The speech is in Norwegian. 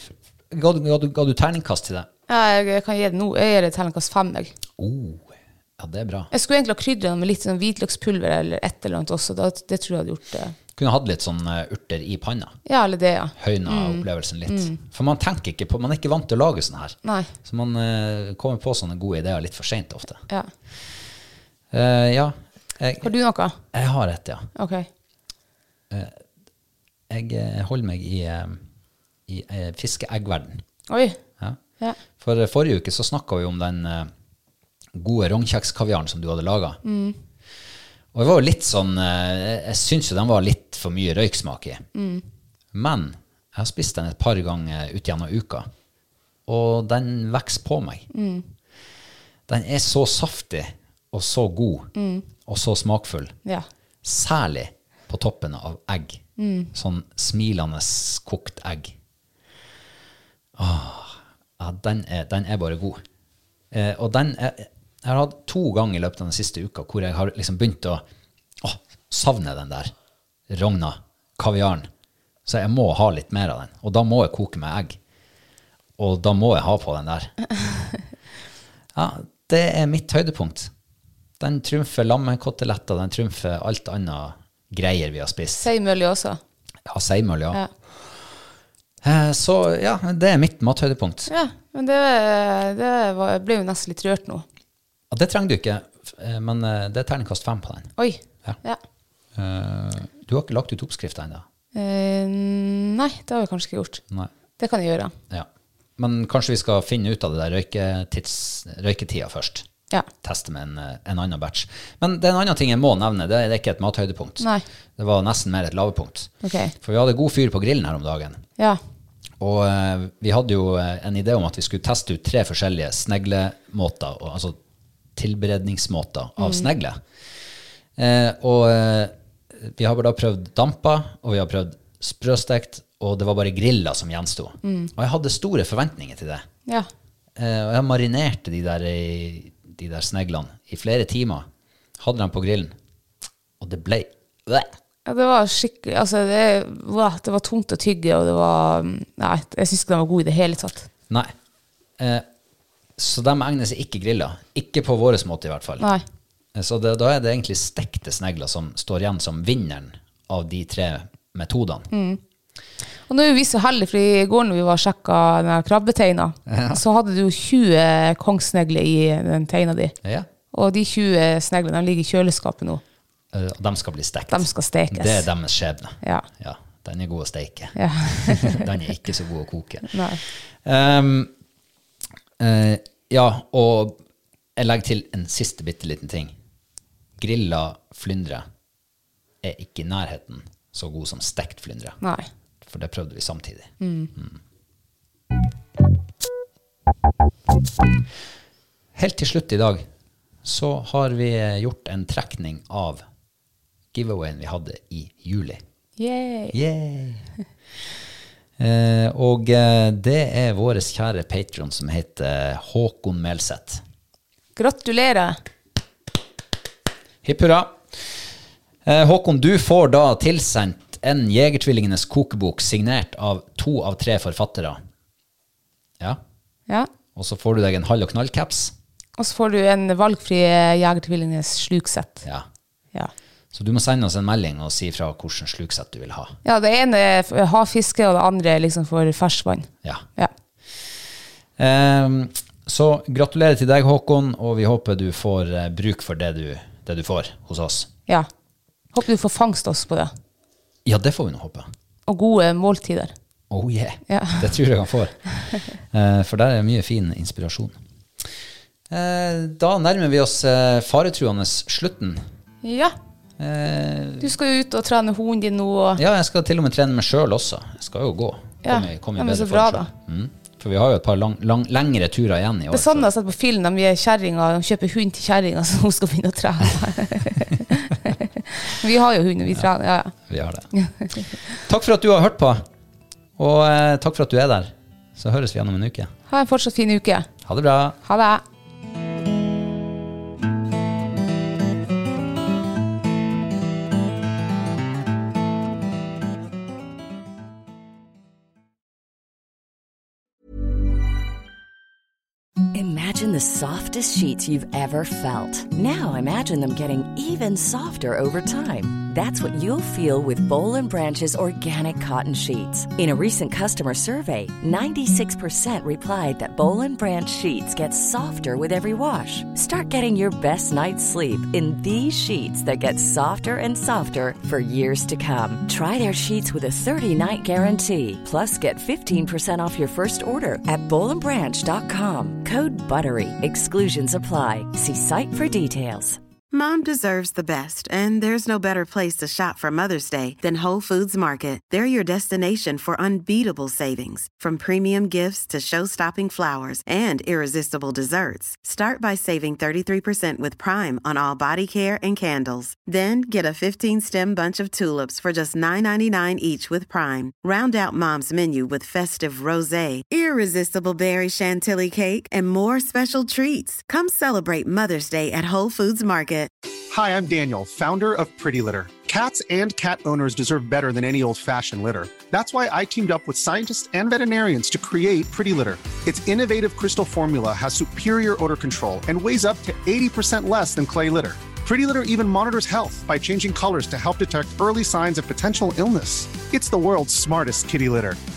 Ga du, ga du, ga du terningkast til det? Jeg kan gi det nå. Jeg gir det terningkast fem. Jeg. Oh, ja, det er bra. jeg skulle egentlig ha krydret den med litt sånn hvitløkspulver eller et eller annet også. Da, det tror jeg hadde gjort det. Kunne hatt litt sånn eh, urter i panna. Ja, eller det, ja. Høyna Mm. opplevelsen litt. For man tenker ikke på, man er ikke vant til å lage sånn her. Nei. Så man eh, kommer på sånne gode ideer litt for seint ofte. Ja. Eh, ja, jeg, Har du noe? jeg har et, ja. Ok. Jeg eh, holder meg i, eh, i eh, fiskeeggverden. Oi. Ja. Ja. For eh, forrige uke så snakka vi om den eh, gode rognkjekskaviaren som du hadde laga. Og jeg var jo litt sånn eh, Jeg syns jo den var litt for mye røyksmak i. Men jeg har spist den et par ganger ut gjennom uka, og den vokser på meg. Den er så saftig og så god og så smakfull. ja. Særlig på toppen av egg. Sånn smilende kokt egg. Åh, ja, den, er, den er bare god. Eh, og den er, Jeg har hatt to ganger i løpet av den siste uka hvor jeg har liksom begynt å åh, savne den der rogna, kaviaren. Så jeg må ha litt mer av den. Og da må jeg koke med egg. Og da må jeg ha på den der. Ja, det er mitt høydepunkt. Den trumfer lammekoteletter, den trumfer alt annet greier vi har spist. Seimølje også. Ja, seimøl, ja. Ja. Eh, Så ja, det er mitt mathøydepunkt. Ja, men det, det var, jeg ble jo nesten litt rørt nå. Ja, det trenger du ikke, f- eh, men eh, det er terningkast fem på den. Oi. Ja. Ja. Eh, Du har ikke lagt ut oppskrifta ennå? Eh, nei, det har jeg kanskje ikke gjort. Nei. Det kan jeg gjøre. Ja. Men kanskje vi skal finne ut av det der røyketids, røyketida først. Ja. Teste med en, eh, en annen batch. Men det er en annen ting jeg må nevne. Det er det er ikke et mathøydepunkt. Nei. Det var nesten mer et lavepunkt. Ok. For vi hadde god fyr på grillen her om dagen. Ja. Og eh, vi hadde jo eh, en idé om at vi skulle teste ut tre forskjellige sneglemåter, og- altså tilberedningsmåter av snegle. Eh, og eh, vi har bare da prøvd dampa, og vi har prøvd sprøstekt, og det var bare grilla som gjensto. Og jeg hadde store forventninger til det. Ja. Eh, og jeg marinerte de der, i- de der sneglene i flere timer. Hadde dem på grillen, og det ble Bleh! ja. Det var skikkelig Altså, det, wow, det var tungt å tygge, og det var mm, Nei, jeg syns ikke den var god i det hele tatt. Nei. Eh, så de egner seg ikke grilla. Ikke på vår måte, i hvert fall. Nei. Eh, Så det, da er det egentlig stekte snegler som står igjen som vinneren av de tre metodene. Mm. Og nå er jo vi så heldige, for i går når vi var og sjekka den her krabbeteina, så hadde du 20 kongsnegler i den teina di. Ja. Og de 20 sneglene de ligger i kjøleskapet nå. Eh, og de skal bli stekt. De skal stekes. Det er deres skjebne. Ja. Den er god å steike. Ja. den er ikke så god å koke. Nei. Ehm, eh, ja, og jeg legger til en siste bitte liten ting. Grilla flyndre er ikke i nærheten så god som stekt flyndre. Nei. For det prøvde vi samtidig. Mm. Helt til slutt i dag så har vi gjort en trekning av giveawayen vi hadde i juli. Yay. Yay! Eh, og eh, det er vår kjære patron som heter eh, Håkon Melseth. Gratulerer. Hipp hurra. Eh, Håkon, du får da tilsendt en Jegertvillingenes kokebok signert av to av tre forfattere. Ja. Ja. Og så får du deg en halv- og knallcaps. Og så får du en valgfri eh, Jegertvillingenes sluksett. Ja. Ja. Så du må sende oss en melding og si fra hvilken sluksett du vil ha. ja, det ene er f- havfiske, og det andre er liksom for ferskvann. Ja. Ja. Ehm, så gratulerer til deg, Håkon, og vi håper du får eh, bruk for det du, det du får hos oss. ja. Håper du får fangst også på det. Ja, det får vi nå håpe. Og gode måltider. Oh yeah. Ja. Det tror jeg han får. Eh, For der er mye fin inspirasjon. Eh, Da nærmer vi oss eh, faretruende slutten. Ja. Eh, Du skal jo ut og trene hunden din nå. Og... Ja, jeg skal til og med trene meg sjøl også. Jeg skal jo gå. Ja. Kom i, kom i Ja, men bedre så bra, form. selv. Mm. For vi har jo et par lang, lang, lengre turer igjen i år. Det er sånn så- jeg har sett på film. De gir kjerringa De kjøper hund til kjerringa, så hun skal begynne å trene. vi har jo hund, og vi trener. Ja, ja. Vi har det. Takk for at du har hørt på, og eh, takk for at du er der. Så høres vi igjen om en uke. Ha en fortsatt fin uke. Ha det bra. Ha det. Imagine the softest sheets you've ever felt. Now imagine them getting even softer over time. That's what you'll feel with Bowl and Branch's organic cotton sheets. In a recent customer survey, 96% replied that Bowl and Branch sheets get softer with every wash. Start getting your best night's sleep in these sheets that get softer and softer for years to come. Try their sheets with a 30-night guarantee. Plus, get 15% off your first order at bowlandbranch.com. Code BUTTERY. Exclusions apply. See site for details. Mom deserves the best, and there's no better place to shop for Mother's Day than Whole Foods Market. They're your destination for unbeatable savings, from premium gifts to show-stopping flowers and irresistible desserts. Start by saving 33% with Prime on all body care and candles. Then get a 15-stem bunch of tulips for just $9.99 each with Prime. Round out Mom's menu with festive rosé, irresistible berry chantilly cake, and more special treats. Come celebrate Mother's Day at Whole Foods Market. Hi, I'm Daniel, founder of Pretty Litter. Cats and cat owners deserve better than any old fashioned litter. That's why I teamed up with scientists and veterinarians to create Pretty Litter. Its innovative crystal formula has superior odor control and weighs up to 80% less than clay litter. Pretty Litter even monitors health by changing colors to help detect early signs of potential illness. It's the world's smartest kitty litter.